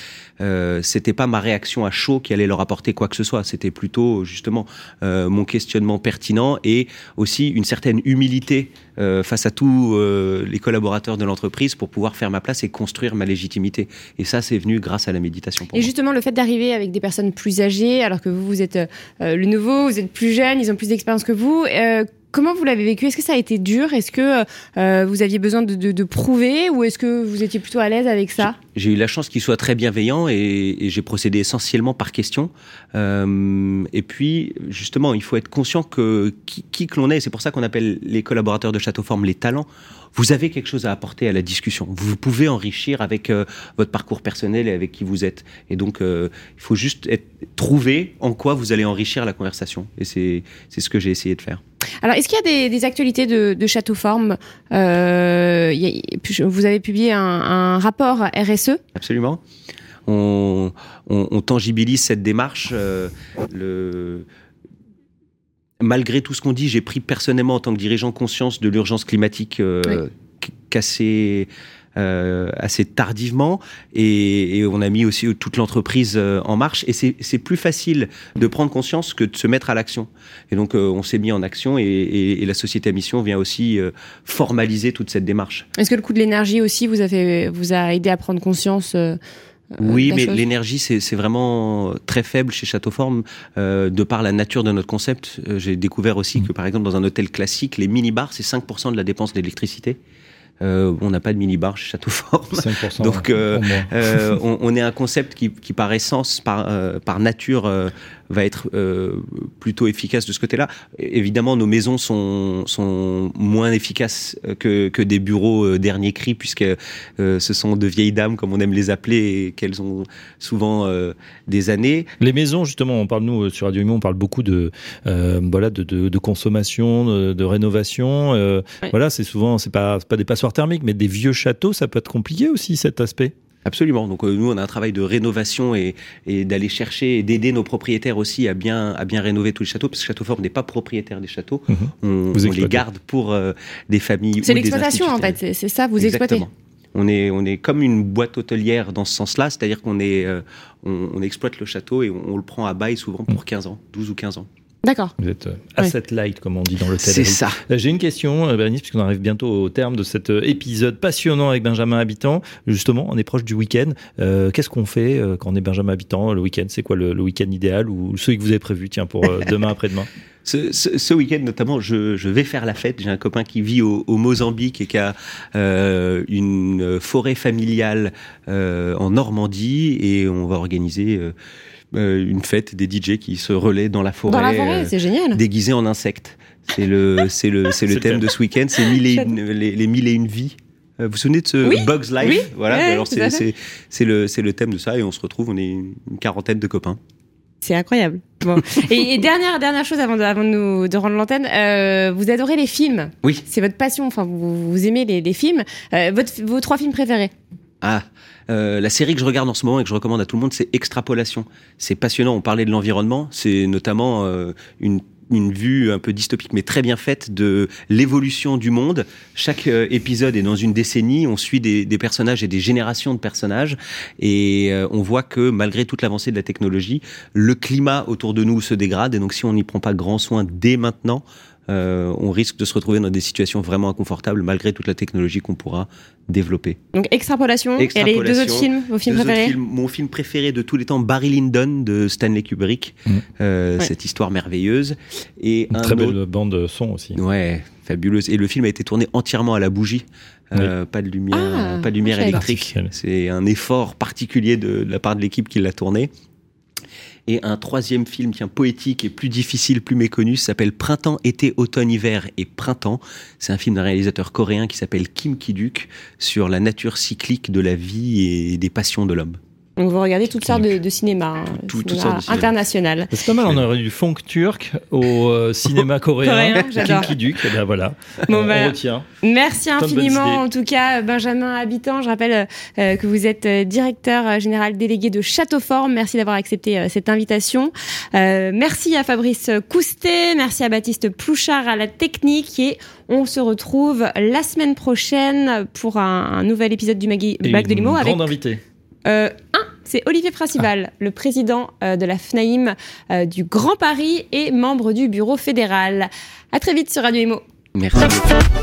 Euh, C'était pas ma réaction à chaud qui allait leur apporter quoi que ce soit. C'était plutôt justement euh, mon questionnement pertinent et aussi une certaine humilité euh, face à tous euh, les collaborateurs de l'entreprise pour pouvoir faire ma place et construire ma légitimité. Et ça, c'est venu grâce à la méditation. Pour Et moi. justement, le fait d'arriver avec des personnes plus âgées, alors que vous, vous êtes euh, le nouveau, vous êtes plus jeune, ils ont plus d'expérience que vous. Euh, comment vous l'avez vécu? Est-ce que ça a été dur? Est-ce que euh, vous aviez besoin de, prouver? Ou est-ce que vous étiez plutôt à l'aise avec ça? J'ai eu la chance qu'il soit très bienveillant et, j'ai procédé essentiellement par question. Euh, et puis, justement, il faut être conscient que qui, que l'on est, c'est pour ça qu'on appelle les collaborateurs de Châteauforme les talents, vous avez quelque chose à apporter à la discussion. Vous pouvez enrichir avec euh, votre parcours personnel et avec qui vous êtes. Et donc, euh, il faut juste trouver en quoi vous allez enrichir la conversation. Et c'est ce que j'ai essayé de faire. Alors, est-ce qu'il y a des, des actualités de, de Château Forme Euh, il y a- Vous avez publié un, un rapport RSE. Absolument. On, on, on tangibilise cette démarche. euh, le... Malgré tout ce qu'on dit, j'ai pris personnellement en tant que dirigeant conscience de l'urgence climatique euh, Oui. euh, assez tardivement et, et on a mis aussi toute l'entreprise euh, en marche et c'est plus facile de prendre conscience que de se mettre à l'action et donc euh, on s'est mis en action et, et- et la société à mission vient aussi euh, formaliser toute cette démarche. Est-ce que le coût de l'énergie aussi vous a, fait, vous a aidé à prendre conscience euh, euh, Oui, mais l'énergie, c'est vraiment très faible chez Châteauforme, euh, de par la nature de notre concept. Euh, J'ai découvert aussi Mm. que, par exemple, dans un hôtel classique, les mini-bars, c'est 5% de la dépense d'électricité. Euh, on n'a pas de mini-bar chez Châteauforme. 5% Donc, euh. Euh, on, on est un concept qui, qui par essence, par, par nature, va être euh, plutôt efficace de ce côté-là. Évidemment, nos maisons sont, sont moins efficaces euh, que, que des bureaux euh, dernier cri, puisque euh, ce sont de vieilles dames, comme on aime les appeler, et qu'elles ont souvent euh, des années. Les maisons, justement, on parle nous sur Radio Imo, on parle beaucoup de euh, voilà de, de, de consommation, de, de rénovation. euh, Ouais. Voilà, c'est souvent c'est pas pas des passoires thermiques, mais des vieux châteaux, ça peut être compliqué aussi cet aspect? Absolument. Donc euh, nous, on a un travail de rénovation et, et d'aller chercher et d'aider nos propriétaires aussi à bien à bien rénover tous les châteaux, parce que Châteaufort n'est pas propriétaire des châteaux. Mhm. On, on les garde pour euh, des familles. C'est ou des l'exploitation en fait, c'est ça, vous exploitez. On est, on est comme une boîte hôtelière dans ce sens-là, c'est-à-dire qu'on est, euh, on, on exploite le château et on, on le prend à bail souvent pour 15 ans, 12 ou 15 ans. D'accord. Vous êtes euh, asset light, comme on dit dans l'hôtel. C'est ça. Euh, J'ai une question, euh, Bérénice, puisqu'on arrive bientôt au terme de cet épisode passionnant avec Benjamin Habitant. Justement, on est proche du week-end. Euh, Qu'est-ce qu'on fait quand on est Benjamin Habitant le week-end? C'est quoi le, le week-end idéal ou celui que vous avez prévu, tiens, pour demain après-demain? Ce, ce- ce week-end notamment, je, je vais faire la fête. J'ai un copain qui vit au, au Mozambique et qui a euh, une forêt familiale euh, en Normandie et on va organiser euh, une fête des DJ qui se relaient dans la forêt, Dans la forêt, euh, c'est génial. déguisés en insectes. C'est le, c'est le, c'est le thème bien. de ce week-end. C'est mille et une, les, les mille et une vies. Euh, Vous vous souvenez de ce Oui, Bugs Life oui, Voilà. ouais, alors c'est, fait. c'est, c'est le, c'est le thème de ça et on se retrouve. On est une quarantaine de copains. C'est incroyable. Bon. et, et dernière dernière chose avant de, avant de nous de rendre l'antenne, euh, vous adorez les films. Oui. C'est votre passion. Enfin, vous, vous aimez les, les films. Euh, votre, vos trois films préférés? Ah, euh, la série que je regarde en ce moment et que je recommande à tout le monde, c'est Extrapolation. C'est passionnant. On parlait de l'environnement. C'est notamment euh, une une vue un peu dystopique, mais très bien faite de l'évolution du monde. Chaque euh, épisode est dans une décennie. On suit des, personnages et des générations de personnages, et on voit que malgré toute l'avancée de la technologie, le climat autour de nous se dégrade. Et donc, si on n'y prend pas grand soin dès maintenant, euh, on risque de se retrouver dans des situations vraiment inconfortables, malgré toute la technologie qu'on pourra développer. Donc extrapolation, et les deux autres films, vos films préférés films. mon film préféré de tous les temps, Barry Lyndon de Stanley Kubrick, Mm. Euh, Ouais. cette histoire merveilleuse. Et Une un très autre- belle bande son aussi. Ouais, fabuleuse. Et le film a été tourné entièrement à la bougie. Euh, Pas de lumière, Ah, pas de lumière électrique. C'est un effort particulier de, de la part de l'équipe qui l'a tourné. Et un troisième film, tiens, poétique et plus difficile, plus méconnu, s'appelle Printemps, été, automne, hiver et printemps. C'est un film d'un réalisateur coréen qui s'appelle Kim Ki-duk sur la nature cyclique de la vie et des passions de l'homme. Donc vous regardez toutes sortes de, de cinéma, hein, Tout- cinéma de cinéma. international. C'est pas mal, on aurait du funk turc au euh, cinéma coréen. Kinky Duke, et ben voilà. Bon, on, on retient. Merci infiniment, en tout cas, Benjamin Habitant. Je rappelle euh, que vous êtes euh, directeur euh, général délégué de Châteauforme. Merci d'avoir accepté euh, cette invitation. Euh, merci à Fabrice Coustet, merci à Baptiste Plouchard à la technique et on se retrouve la semaine prochaine pour un, un nouvel épisode du Magui Bac de Limo avec grande invitée. C'est Olivier Principal, le président euh, de la FNAIM euh, du Grand Paris et membre du bureau fédéral. À très vite sur Radio Imo. Merci.